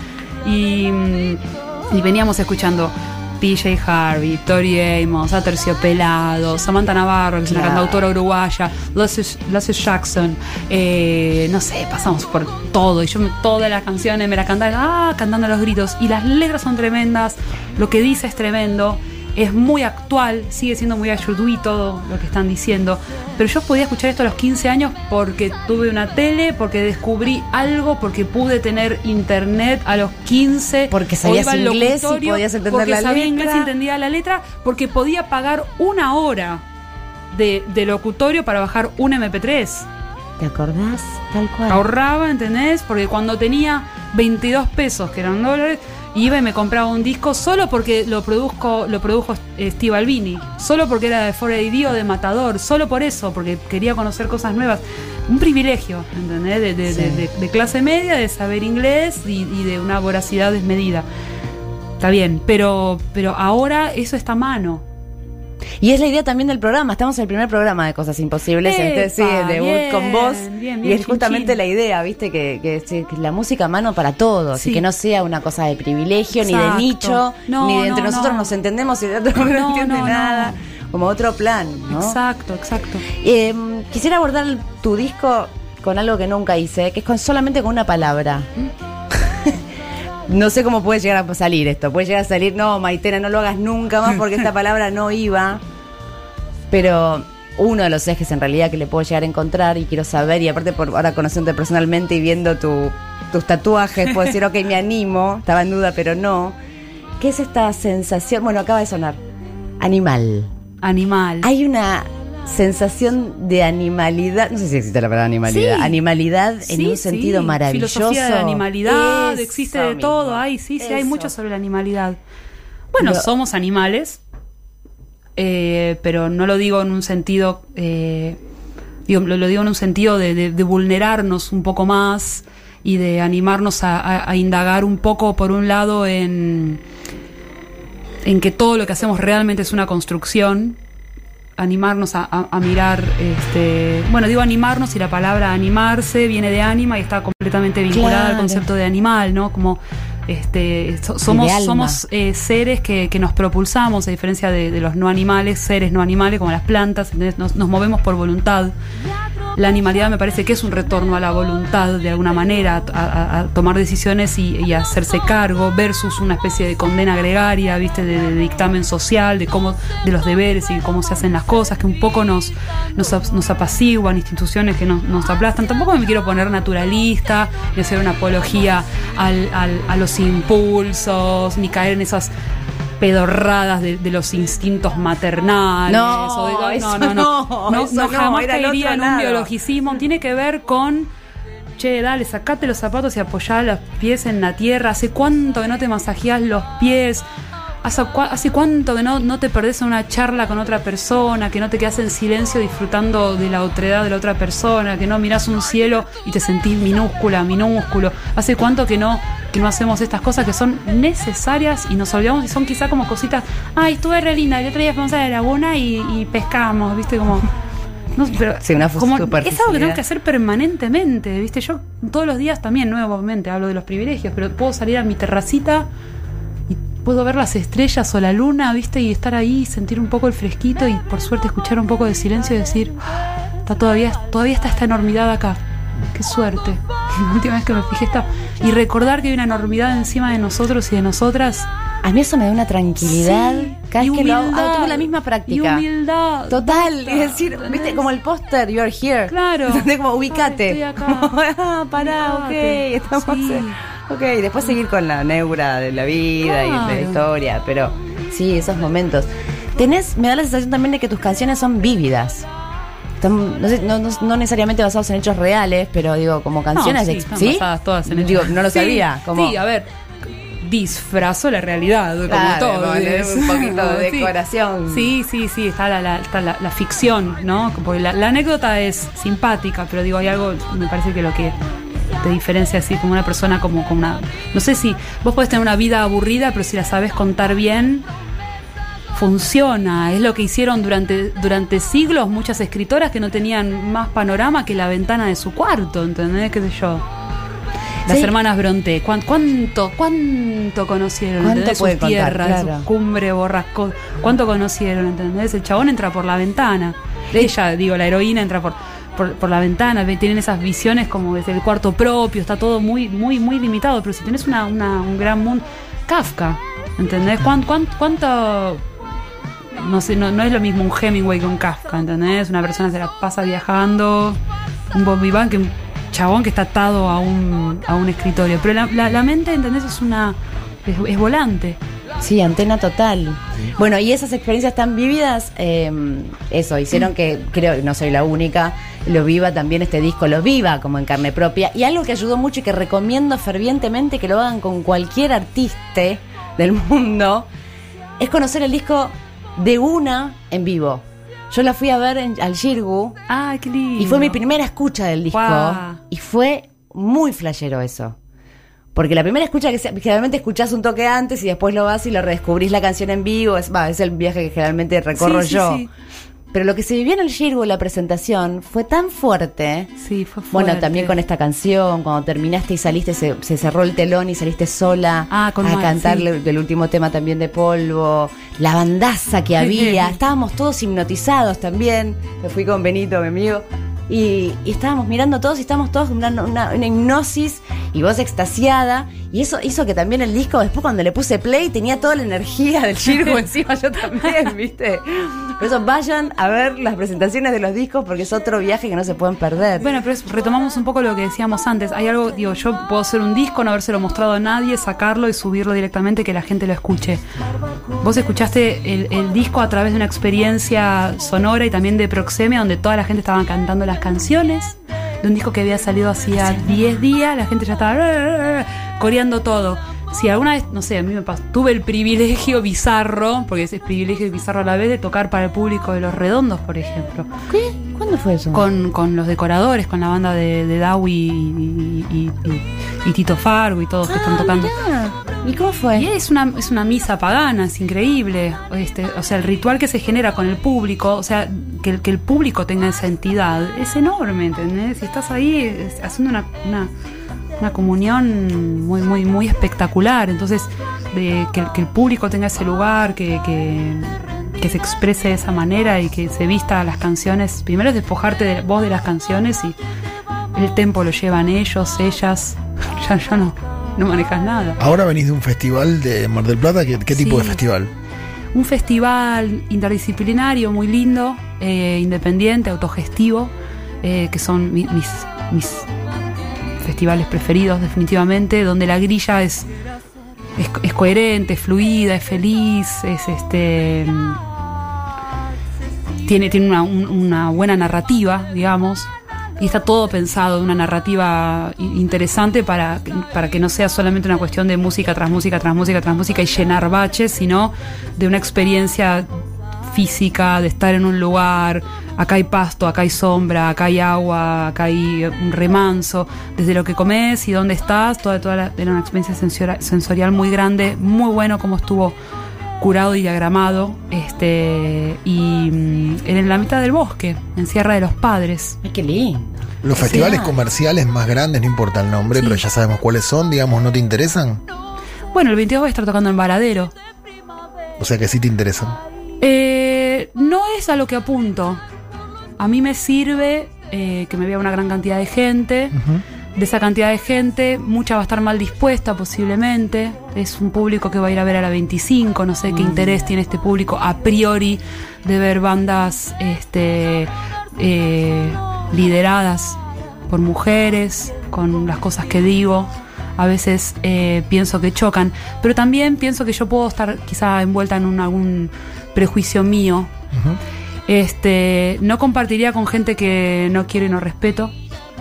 Y, y veníamos escuchando PJ Harvey, Tori Amos, Aterciopelado, Samantha Navarro, que es una Claro. cantautora uruguaya, Lassie Jackson, eh, no sé, pasamos por todo. Y yo todas las canciones me las cantaba, ah, cantando los gritos. Y las letras son tremendas, lo que dice es tremendo. Es muy actual, sigue siendo muy ayudí todo lo que están diciendo. Pero yo podía escuchar esto a los 15 años porque tuve una tele, porque descubrí algo, porque pude tener internet a los 15. Porque sabías inglés y podías entender porque la sabía letra. inglés y entendía la letra, porque podía pagar una hora de, de locutorio para bajar un MP3. ¿Te acordás? Tal cual. Ahorraba, ¿entendés? Porque cuando tenía 22 pesos, que eran dólares, iba y me compraba un disco solo porque lo produzco, lo produjo Steve Albini, solo porque era de 4AD o de Matador, solo por eso, porque quería conocer cosas nuevas. Un privilegio, ¿entendés? De, de- Sí. de- de- de clase media, de saber inglés y, y de una voracidad desmedida. Está bien, pero, pero ahora eso está a mano. Y es la idea también del programa. Estamos en el primer programa de Cosas Imposibles. Epa, este, sí, el debut bien, con vos. bien, y es chin, justamente chin. la idea, ¿viste? Que, que, la música a mano para todos. Sí. Y que no sea una cosa de privilegio, ni de nicho, No, ni de entre no, nosotros no. nos entendemos y el otro no, entiende nada. Como otro plan, ¿no? Exacto, exacto. Eh, quisiera abordar tu disco con algo que nunca hice, que es con solamente con una palabra. No sé cómo puede llegar a salir esto. Puede llegar a salir, no, Maitena, no lo hagas nunca más porque esta palabra no iba. Pero uno de los ejes en realidad que le puedo llegar a encontrar y quiero saber, y aparte por ahora conociéndote personalmente y viendo tu- tus tatuajes, puedo decir, ok, me animo, estaba en duda, pero no. ¿Qué es esta sensación? Bueno, acaba de sonar. Animal. Animal. Hay una sensación de animalidad, no sé si existe la palabra animalidad, Sí. animalidad en Sí, un sentido sí. maravilloso. Filosofía de animalidad, Eso existe de mismo. todo. Hay, sí, sí, hay mucho sobre la animalidad. Bueno, somos animales, eh, pero no lo digo en un sentido, eh, digo, lo, lo digo en un sentido de, de- de vulnerarnos un poco más y de animarnos a, a- a indagar un poco, por un lado, en, en que todo lo que hacemos realmente es una construcción animarnos a, a- a mirar, este, bueno, digo animarnos y la palabra animarse viene de ánima y está completamente vinculada al concepto de animal, ¿no? Como este, so- somos, somos eh, seres que, que nos propulsamos, a diferencia de, de los no animales, seres no animales como las plantas, nos, nos movemos por voluntad. La animalidad me parece que es un retorno a la voluntad de alguna manera, a, tomar decisiones y, hacerse cargo, versus una especie de condena gregaria, viste, de, dictamen social, de cómo, de los deberes y cómo se hacen las cosas, que un poco nos, nos, ap- nos apaciguan, instituciones que nos, nos aplastan. Tampoco me quiero poner naturalista, ni hacer una apología al- al- a los impulsos, ni caer en esas pedorradas de, de los instintos maternales. No, o de- eso no, no, no, no, no, eso no, no, jamás caería en un lado. biologicismo. Tiene que ver con, che, dale, sacate los zapatos y apoyá los pies en la tierra. ¿Hace cuánto que no te masajeás los pies? ¿Hace, cuánto que no, no te perdés en una charla con otra persona? Que no te quedas en silencio disfrutando de la otredad de la otra persona? Que no mirás un cielo y te sentís minúscula, minúsculo. ¿Hace cuánto que no, que no hacemos estas cosas que son necesarias y nos olvidamos y son quizá como cositas? Ay, estuve re linda, el otro día fuimos a la laguna y, y pescamos, ¿viste? Como... No, pero Sí, una como es algo que tenemos que hacer permanentemente, ¿viste? Yo todos los días también, nuevamente, hablo de los privilegios, pero puedo salir a mi terracita puedo ver las estrellas o la luna, ¿viste? Y estar ahí, sentir un poco el fresquito y por suerte escuchar un poco de silencio y decir, "Ah, está todavía, todavía está esta enormidad acá. Qué suerte. La última vez que me fijé está. Y recordar que hay una enormidad encima de nosotros y de nosotras. A mí eso me da una tranquilidad. Sí, Cada y vez que lo hago, ah, tuve la misma práctica. Y humildad. Total, Basta, es decir, ¿entendés? viste, como el póster, you're here. Claro. ¿Entendés? Como ubicate. Ay, estoy acá. Ah, pará, ok, estamos Sí. Ok, después seguir con la neura de la vida y de la historia, pero sí, esos momentos. Tenés, me da la sensación también de que tus canciones son vívidas. Están- no, sé, no, no- no necesariamente basados en hechos reales, pero digo, como canciones sí, están ¿sí? basadas todas en Digo, no lo Sí, sabía. Como, Sí, a ver, disfrazo la realidad, como Claro, todo. es- un poquito de decoración. Sí, sí, sí, está la, la- está la, la ficción, ¿no? Porque la anécdota es simpática, pero digo, hay algo, me parece que lo que te diferencia así como una persona, como, como una... No sé si vos podés tener una vida aburrida, pero si la sabes contar bien, funciona. Es lo que hicieron durante, durante siglos muchas escritoras que no tenían más panorama que la ventana de su cuarto, ¿entendés? ¿Qué sé yo? Las Sí. hermanas Bronte, ¿cuán- ¿cuánto, cuánto conocieron? ¿Cuánto sus contar? tierras, Claro. sus cumbre, borrascos, ¿cuánto conocieron? ¿Entendés? El chabón entra por la ventana. Ella, digo, la heroína entra por, por, por la ventana, ve- tienen esas visiones como desde el cuarto propio, está todo muy, muy, muy limitado, pero si tenés una, una- un gran mundo. Kafka, ¿entendés? ¿Cuán- cuán- ¿Cuánto, no sé, no, no es lo mismo un Hemingway que un Kafka, ¿entendés? Una persona se la pasa viajando, un Bob Vivan que un chabón que está atado a un, a un escritorio. Pero la, la- la mente, ¿entendés? Es una. es, es volante. Sí, antena total. Bueno, y esas experiencias tan vividas, eh, eso, hicieron que, creo, no soy la única, lo viva también este disco, lo viva como en carne propia. Y algo que ayudó mucho y que recomiendo fervientemente que lo hagan con cualquier artista del mundo, es conocer el disco de una en vivo. Yo la fui a ver en, al Shirgu ¡Ay, qué lindo! y fue mi primera escucha del disco. Y fue muy flashero eso. Porque la primera escucha que se- generalmente escuchás un toque antes y después lo vas y lo redescubrís la canción en vivo. Es, es el viaje que generalmente recorro Sí, sí, yo. sí. Pero lo que se vivió en el Shirgu, la presentación, fue tan fuerte. Sí, fue Bueno, fuerte. también con esta canción, cuando terminaste y saliste, se, se cerró el telón y saliste sola Ah, con a Mar, cantar sí. el último tema también de Polvo, la bandaza que había, estábamos todos hipnotizados también. Me fui con Benito, mi amigo, y, y estábamos mirando todos y estábamos todos en una, una- una hipnosis y vos extasiada. Y eso hizo que también el disco, después cuando le puse play, tenía toda la energía del Shirgu encima, yo también, ¿viste? Por eso vayan a ver las presentaciones de los discos porque es otro viaje que no se pueden perder. Bueno, pero retomamos un poco lo que decíamos antes. Hay algo, digo, yo puedo hacer un disco, no habérselo mostrado a nadie, sacarlo y subirlo directamente, que la gente lo escuche. Vos escuchaste el, el disco a través de una experiencia sonora y también de proxemia, donde toda la gente estaba cantando las canciones. De un disco que había salido hacía 10 días, la gente ya estaba coreando todo. Si alguna vez, no sé, a mí me pasó, tuve el privilegio bizarro, porque ese es privilegio y bizarro a la vez, de tocar para el público de Los Redondos, por ejemplo ¿Qué? ¿Cuándo fue eso? con, con los decoradores, con la banda de, de Dawi y, y- y- y Tito Fargo y todos que están Ah, tocando. mirá. ¿Y cómo fue? Y es una, es una misa pagana, es increíble. Este, o sea, el ritual que se genera con el público, o sea, que, el- que el público tenga esa entidad, es enorme, ¿entendés? Si estás ahí es- haciendo una, una, una comunión muy, muy, muy espectacular. Entonces, de, que, el- que el público tenga ese lugar, que, que, que se exprese de esa manera y que se vista las canciones. Primero es despojarte de vos de las canciones y el tempo lo llevan ellos, ellas. Ya, ya no, no manejas nada. Ahora venís de un festival de Mar del Plata. ¿Qué, qué tipo Sí. de festival? Un festival interdisciplinario muy lindo, eh, independiente, autogestivo, eh, que son mi- mis, mis festivales preferidos definitivamente, donde la grilla es, es, coherente, es fluida, es feliz, es este tiene, tiene una, un- una buena narrativa, digamos, y está todo pensado de una narrativa interesante para, para que no sea solamente una cuestión de música tras música, tras música, tras música y llenar baches, sino de una experiencia física, de estar en un lugar, acá hay pasto, acá hay sombra, acá hay agua, acá hay un remanso, desde lo que comes y dónde estás, toda, toda la- era una experiencia sensorial muy grande, muy bueno como estuvo curado y diagramado, este, y mm, en la mitad del bosque, en Sierra de los Padres. Ay, qué lindo. Los festivales comerciales más grandes, no importa el nombre, Sí. pero ya sabemos cuáles son, digamos, ¿no te interesan? Bueno, el 22 voy a estar tocando en Varadero. O sea que sí te interesan. Eh, no es a lo que apunto. A mí me sirve eh, que me vea una gran cantidad de gente. De esa cantidad de gente, mucha va a estar mal dispuesta posiblemente. Es un público que va a ir a ver a la 25. No sé qué interés tiene este público a priori de ver bandas este, eh, lideradas por mujeres, con las cosas que digo. A veces eh, pienso que chocan, pero también pienso que yo puedo estar quizá envuelta en un, algún prejuicio mío. Este, no compartiría con gente que no quiero y no respeto.